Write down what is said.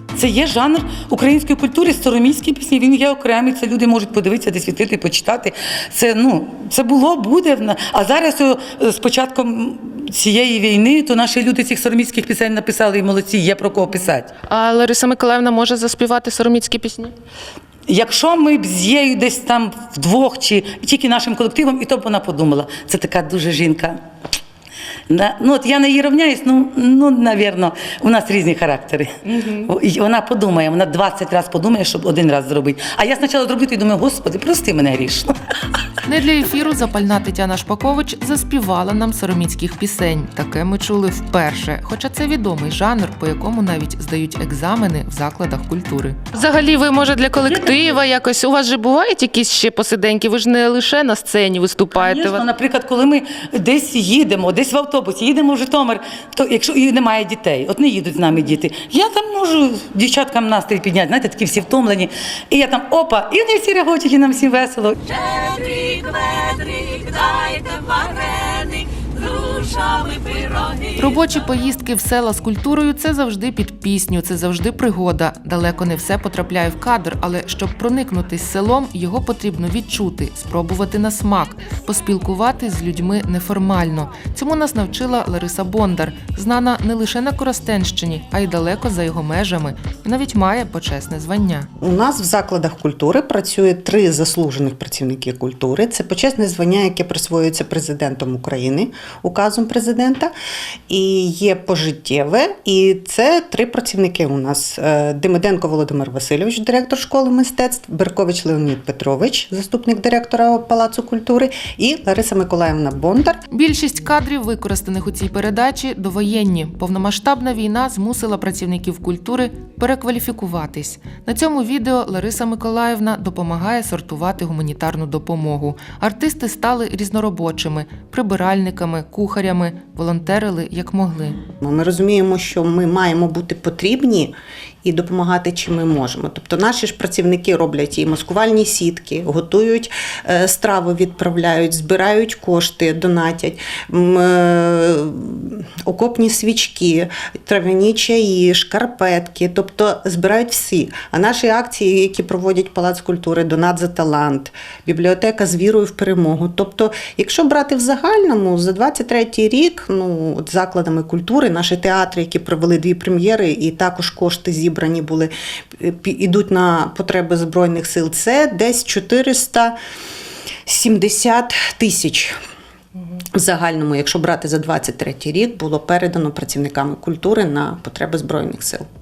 Це є жанр української культури, сороміські пісні. Він є окремий. Це люди можуть подивитися, десь відкрити, почитати. Це ну це було, буде. А зараз о, з початком цієї війни, то наші люди цих сороміських пісень написали і молодці, є про кого писати. А Лариса Миколаївна може заспівати сороміцькі пісні? Якщо ми б з її десь там вдвох чи тільки нашим колективом, і то б вона подумала, це така дуже жінка. На, ну, от я на її рівняюсь, ну, ну, навірно, у нас різні характери. І Вона подумає, вона 20 разів подумає, щоб один раз зробити. А я спочатку зроблю і думаю, господи, прости мене грішно. Не для ефіру запальна Тетяна Шпакович заспівала нам сороміцьких пісень. Таке ми чули вперше. Хоча це відомий жанр, по якому навіть здають екзамени в закладах культури. Взагалі, ви може для колектива якось у вас же бувають якісь ще посиденьки? Ви ж не лише на сцені виступаєте. Звісно, наприклад, коли ми десь їдемо, десь в автобусі, їдемо в Житомир, то якщо і немає дітей, от не їдуть з нами діти, я там можу дівчаткам настрій підняти, знаєте, такі всі втомлені. І я там опа, і вони всі регочуть, і нам всім весело. Ведрик, дайте варен. Робочі поїздки в села з культурою це завжди під пісню, це завжди пригода. Далеко не все потрапляє в кадр, але щоб проникнутись селом, його потрібно відчути, спробувати на смак, поспілкувати з людьми неформально. Цьому нас навчила Лариса Бондар, знана не лише на Коростенщині, а й далеко за його межами, навіть має почесне звання. У нас в закладах культури працює три заслужених працівники культури. Це почесне звання, яке присвоюється президентом України, указом президента, і є пожиттєве. І це три працівники у нас: Е, Демиденко Володимир Васильович, директор школи мистецтв, Беркович Леонід Петрович, заступник директора Палацу культури, і Лариса Миколаївна Бондар, Більшість кадрів, використаних у цій передачі, довоєнні. Повномасштабна війна змусила працівників культури перекваліфікуватись. На цьому відео Лариса Миколаївна допомагає сортувати гуманітарну допомогу. Артисти стали різноробочими, прибиральниками, кухарями, волонтерили як могли. Ми розуміємо, що ми маємо бути потрібні і допомагати, чим ми можемо. Тобто наші ж працівники роблять і маскувальні сітки, готують е, страви, відправляють, збирають кошти, донатять, е, окопні свічки, трав'яні чаї, шкарпетки, тобто збирають всі. А наші акції, які проводять Палац культури, Донат за талант, бібліотека з вірою в перемогу. Тобто, якщо брати в загальному, за 23-й рік, ну от закладами культури, наші театри, які провели дві прем'єри, і також кошти зібрані були, е, ідуть на потреби Збройних сил. Це десь 470 тисяч. В загальному, якщо брати за 23 рік, було передано працівниками культури на потреби Збройних сил.